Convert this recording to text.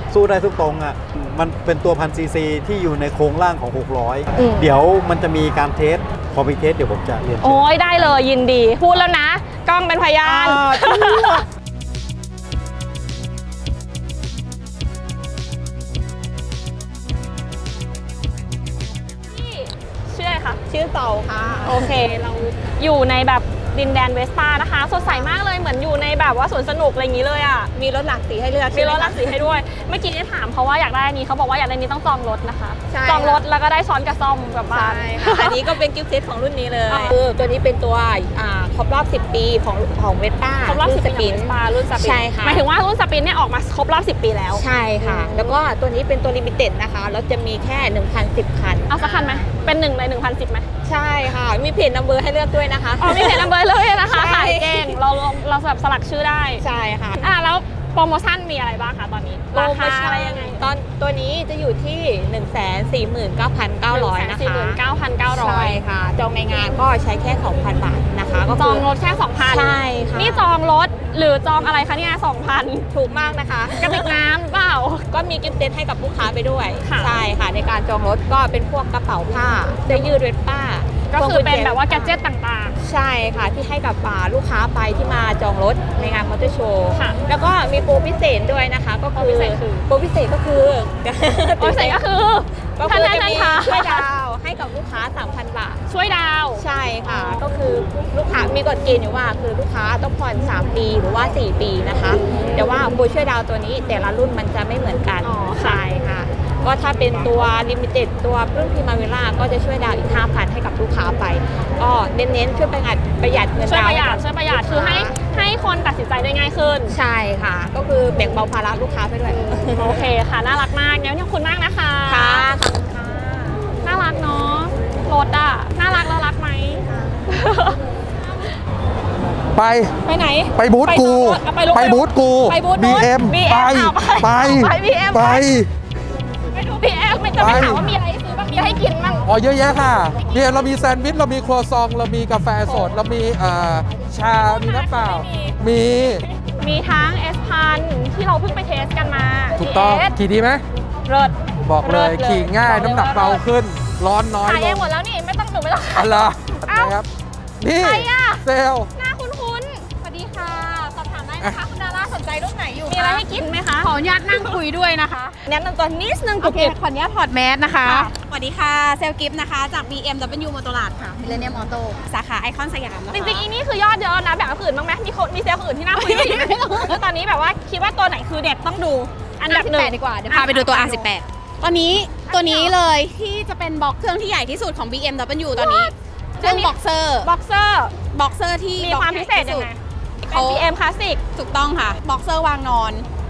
สู้ได้ทุกตรงอะ มันเป็นตัวพันซีซีที่อยู่ในโครงล่างของ อืม 600 เดี๋ยวมันจะมีการเทสพอมีเทสเดี๋ยวผมจะเรียนเชิญโอ้ยได้เลยยินดี พูดแล้วนะ กล้องเป็นพยาน อ่าชัวร์พี่ คะ ชื่อเสาค่ะ โอเค เราอยู่ในแบบ ดินแดนเวสป้านะคะ สดใสมากเลยเหมือนอยู่ในแบบว่าสวนสนุกอะไรอย่างนี้เลยอะมีรถหลากสีให้เลือกมีรถหลักสีให้ด้วย เมื่อกี้ได้ถามเขาว่าอยากได้อันนี้เขาบอกว่าอยากได้อันนี้ต้องจองรถนะคะใช่ จองรถแล้วก็ได้ช้อนกับซ่อมกลับบ้าน ใช่ค่ะอันนี้ก็เป็นกิฟต์เซตของรุ่นนี้เลยอ๋อ คือตัวนี้เป็นตัวอ่าครบรอบ 10 ปีของของเวสป้าครบรอบรุ่น10ปีนของเวสป้ารุ่นสปินใช่ค่ะหมายถึงว่ารุ่นสปินเนี่ยออกมาครบรอบ 10 ปีแล้ว ใช่ค่ะ อืม แล้วก็ตัวนี้เป็นตัวลิมิเต็ดนะคะ แล้วจะมีแค่ 1,010 คันเอาสักคันไหมเป็นหนึ่งใน1,010ไหมใช่ค่ะ มีเพจนัมเบอร์ให้เลือกด้วยนะคะ อ๋อมีเพจนัมเบอร์เลยนะคะ ใช่ ขายเก่งเราเราแบบสลักชื่อได้ ใช่ค่ะ อะแล้วโปรโมชั่นมีอะไรบ้างคะตอนนี้ ราคาอะไรยังไงตอนตัวนี้จะอยู่ที่ 149,900 นะคะสี่หมื่นเก้าพันเก้าร้อใช่ยค่ะ จองในงานก็ใช้แค่ 2,000 บาทนะคะ ก็จคือองรถแค่2,000ใช่ค่ะนี่จองรถหรือจองอะไรคะเนี่ย2,000ถูกมากนะคะ กระติกน้ำหรือเปล่า ก็มีกิฟต์เซตให้กับลูกค้าไปด้วย ค่ะ ใช่ค่ะ ในการจองรถก็เป็นพวกกระเป๋าผ้าเสื้อยืดเวทป้า ก็พวคือกุญเป็นจแบบว่าแกดเจิตต่าง ใช่ค่ะที่ให้กับอ่าลูกค้าไปที่มาจองรถในงานมอเตอร์โชว์ค่ะแล้วก็มีโปรพิเศษด้วยนะคะ ก็โปรคือพิเศษคือ โปรพิเศษก็คือ ๆ โอ้ยใส่ก็คือก็ท่าคืนอนั้นจะนั้นมีค่ะช่วยดาวให้กับลูกค้า 3,000 บาท ช่วยดาว ใช่ค่ะ ก็คือลูกค้ามีกฎเกณฑ์อยู่ว่า คือลูกค้าต้องผ่อน 3 ปีหรือว่า 4 ปีนะคะ แต่ว่าโปรช่วยดาวตัวนี้แต่ละรุ่นมันจะไม่เหมือนกันอ๋อค่ะ ใช่ค่ะ ก็ถ้าเป็นตัวลิมิเต็ดตัวรุ่นพิมาเวล่าก็จะช่วยดาวอีก 5,000 ให้กับลูกค้าไป ก็เน้นๆช่วยประหยัดประหยัดเงินช่วยดาวประหยัดให้กับช่วยประหยัดคือให้ให้คนตัดสินใจได้ง่ายขึ้น ใช่ค่ะ ก็คือแบ่งเบาภาระลูกค้าไปด้วยโอเคค่ะ น่ารักมากงั้นขอบคุณมากนะคะค่ะน่ารักเนาะรถอะน่ารักแล้วรักไหมไปไปไหน ไปบูธกู ไปรถไปบูธกูไปบูธนู้น BM ไป BM ไปไป BM ไปไปดูพี่แอฟไม่ จะไปถามว่ามีอะไรให้ซื้อบ้างมีอะไรให้กินบ้างอ๋อเยอะแยะค่ะเนี่ยเรามีแซนด์วิชเรามีครัวซอง เรามีกาแฟสด เรามีอ่าชา มีน้ำเปล่า มี มีทั้งเอสพันที่เราเพิ่งไปเทสกันมา ถูกต้อง DS ขี่ดีไหม เลิศบอกเลยเลิศเลยขี่ง่ายบอกเลยน้ำหนักว่าเบาขึ้น ร้อนน้อยขายลเองงหมดแล้วนี่ไม่ต้องหนูไม่ต้องอะไรเอ้านะครับ นี่ใครอะ เซลล หน้าคุ้นสวัสดีค่ะ สอบถามได้นะคะคุณ ดาราสนใจรุ่นไหนอยู่ๆมีอะไรให้กินไหมคะ ขออนุญาตนั่งคุยด้วยนะคะแนะนำตัวนิดนึงโอกุ๊กเคกิ๊บขออนุญาตถอดแมสนะคะ ค่ะสวัสดีค่ะ เซลกิฟนะคะ จาก BMW มอเตอร์ลาดค่ะ Millennium Auto สาขาไอคอนสยามนะคะจริงๆอีนี่คือยอดเยอะนะแบบอื่นบ้างไหมมีคนมีเซลล์คนอื่นที่น่าคุยด้วยอีกไหมคือตอนนี้แบบว่าคิดว่าตัวไหนคือเด็ดต้องดู อันดับหนึ่ง R18 ดีกว่า เดี๋ยวพาไปดูตัว R18 ตอนนี้ตัวนี้เลยที่จะเป็นบล็อกเครื่องที่ใหญ่ที่สุดของ BMW ตอนนี้เครื่องบ็อกเซอร์บ็อกเซอร์ บ็อกเซอร์ที่มีความพิเศษยังไง เขาเป็น BM คลาสสิกถูกต้องค่ะบ็อกเซอร์วางนอน